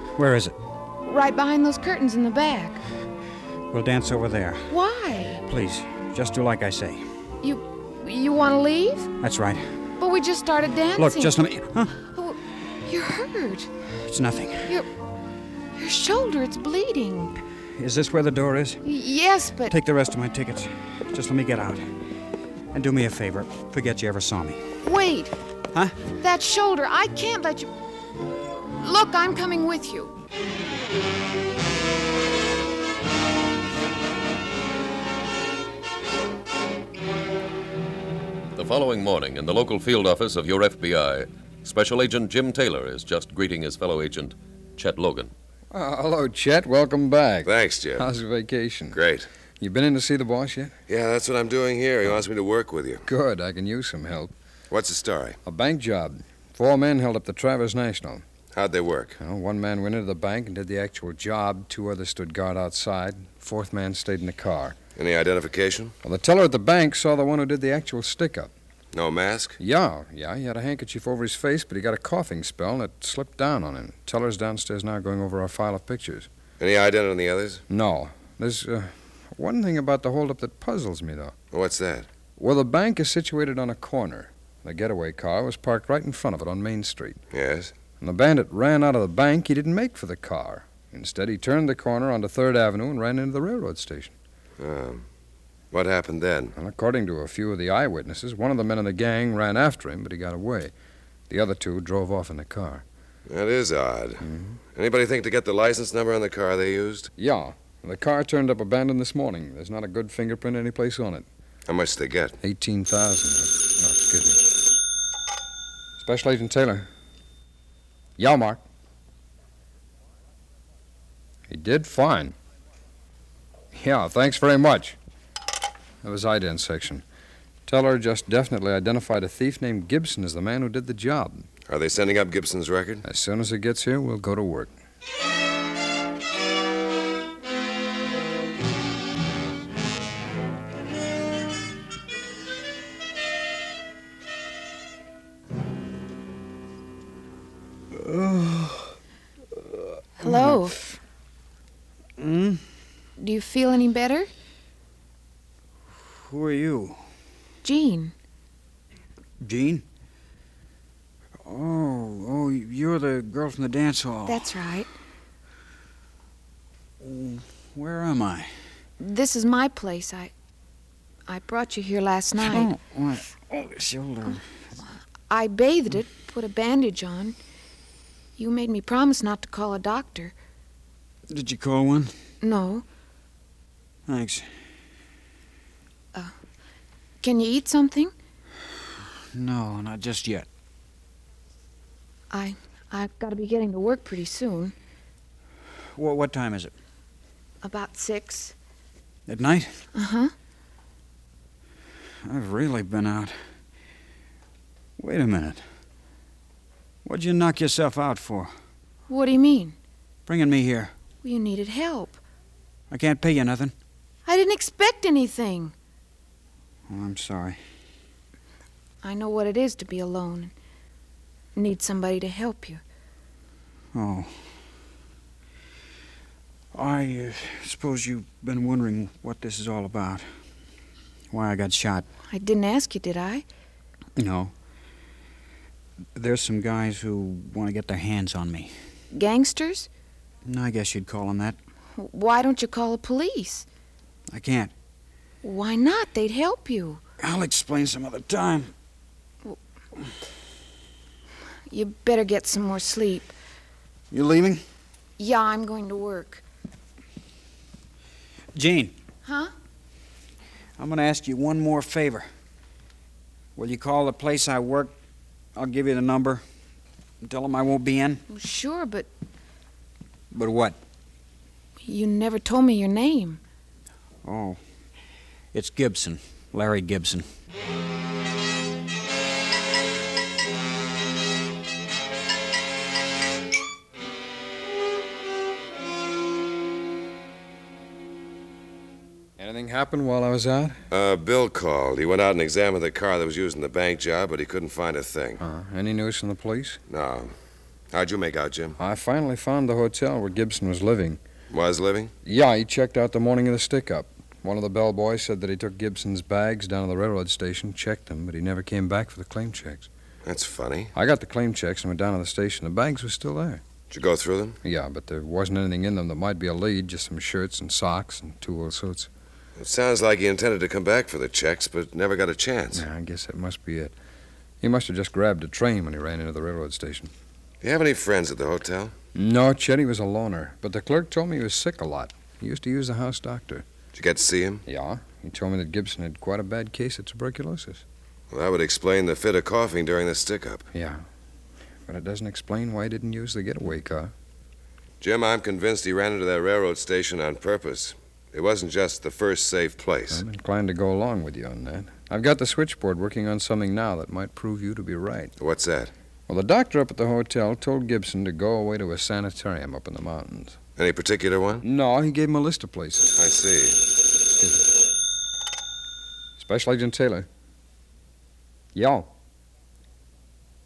Where is it? Right behind those curtains in the back. We'll dance over there. Why? Please, just do like I say. You you want to leave? That's right. But we just started dancing. Look, just let me. Huh? Oh, you're hurt. It's nothing. Your your shoulder, it's bleeding. Is this where the door is? Y- Yes, but Take the rest of my tickets. Just let me get out. And do me a favor. Forget you ever saw me. wait. Huh? That shoulder, I can't let you. Look, I'm coming with you. The following morning, in the local field office of your FBI, Special Agent Jim Taylor is just greeting his fellow agent, Chet Logan. Uh, hello, Chet. Welcome back. Thanks, Jim. How's the vacation? Great. You been in to see the boss yet? Yeah, that's what I'm doing here. He wants me to work with you. Good. I can use some help. What's the story? A bank job. Four men held up the Travers National. How'd they work? You know, one man went into the bank and did the actual job. Two others stood guard outside. Fourth man stayed in the car. Any identification? Well, the teller at the bank saw the one who did the actual stick up. No mask? Yeah, yeah, he had a handkerchief over his face, but he got a coughing spell and it slipped down on him. Teller's downstairs now going over our file of pictures. Any ident on the others? No. There's uh, one thing about the holdup that puzzles me, though. What's that? Well, the bank is situated on a corner. The getaway car was parked right in front of it on Main Street. Yes. When the bandit ran out of the bank, he didn't make for the car. Instead, he turned the corner onto 3rd Avenue and ran into the railroad station. Um, what happened then? And according to a few of the eyewitnesses, one of the men in the gang ran after him, but he got away. The other two drove off in the car. That is odd. Anybody think to get the license number on the car they used? Yeah. The car turned up abandoned this morning. There's not a good fingerprint anyplace on it. How much they get? 18,000. No, excuse me. Oh, Special Agent Taylor. Yeah, Mark. He did fine. Yeah, thanks very much. That was ident section. Teller just definitely identified a thief named Gibson as the man who did the job. Are they sending up Gibson's record? As soon as it gets here, we'll go to work. Hello. Do you feel any better? Who are you? Jean. Jean? Oh, oh, you're the girl from the dance hall. That's right. Where am I? This is my place. I I brought you here last night. Oh, my oh, shoulder. I bathed it, put a bandage on. You made me promise not to call a doctor. Did you call one? No. Thanks. Can you eat something? No, not just yet. I I've got to be getting to work pretty soon. What, what time is it? About 6. At night? Uh-huh. I've really been out. Wait a minute. What'd you knock yourself out for? What do you mean? Bringing me here. You needed help. I can't pay you nothing. I didn't expect anything. Oh, I'm sorry. I know what it is to be alone. Need somebody to help you. Oh. I uh, suppose you've been wondering what this is all about. Why I got shot. I didn't ask you, did I? No. There's some guys who want to get their hands on me. Gangsters? I guess you'd call them that. Why don't you call the police? I can't. Why not? They'd help you. I'll explain some other time. You better get some more sleep. You leaving? Yeah, I'm going to work. Gene. Huh? I'm going to ask you one more favor. Will you call the place I work? I'll give you the number. Tell them I won't be in. Well, Sure, but But what? you never told me your name. Oh. It's Gibson. Larry Gibson. Anything happened while I was out? Uh, Bill called. He went out and examined the car that was used in the bank job, but he couldn't find a thing. Uh, any news from the police? No. How'd you make out, Jim? I finally found the hotel where Gibson was living. Was living? Yeah, he checked out the morning of the stick up. One of the bellboys said that he took Gibson's bags down to the railroad station, checked them, but he never came back for the claim checks. That's funny. I got the claim checks and went down to the station. The bags were still there. Did you go through them? Yeah, but there wasn't anything in them that might be a lead, just some shirts and socks and two old suits. It sounds like he intended to come back for the checks, but never got a chance. Yeah, I guess that must be it. He must have just grabbed a train when he ran into the railroad station. Do you have any friends at the hotel? No, Chetty was a loner, but the clerk told me he was sick a lot. He used to use the house doctor. Did you get to see him? Yeah, he told me that Gibson had quite a bad case of tuberculosis. Well, that would explain the fit of coughing during the stick up. Yeah. But it doesn't explain why he didn't use the getaway car. Jim, I'm convinced he ran into that railroad station on purpose. It wasn't just the first safe place. I'm inclined to go along with you on that. I've got the switchboard working on something now that might prove you to be right. What's that? Well, the doctor up at the hotel told Gibson to go away to a sanitarium up in the mountains. Any particular one? No, he gave him a list of places. I see. Special Agent Taylor. Yeah.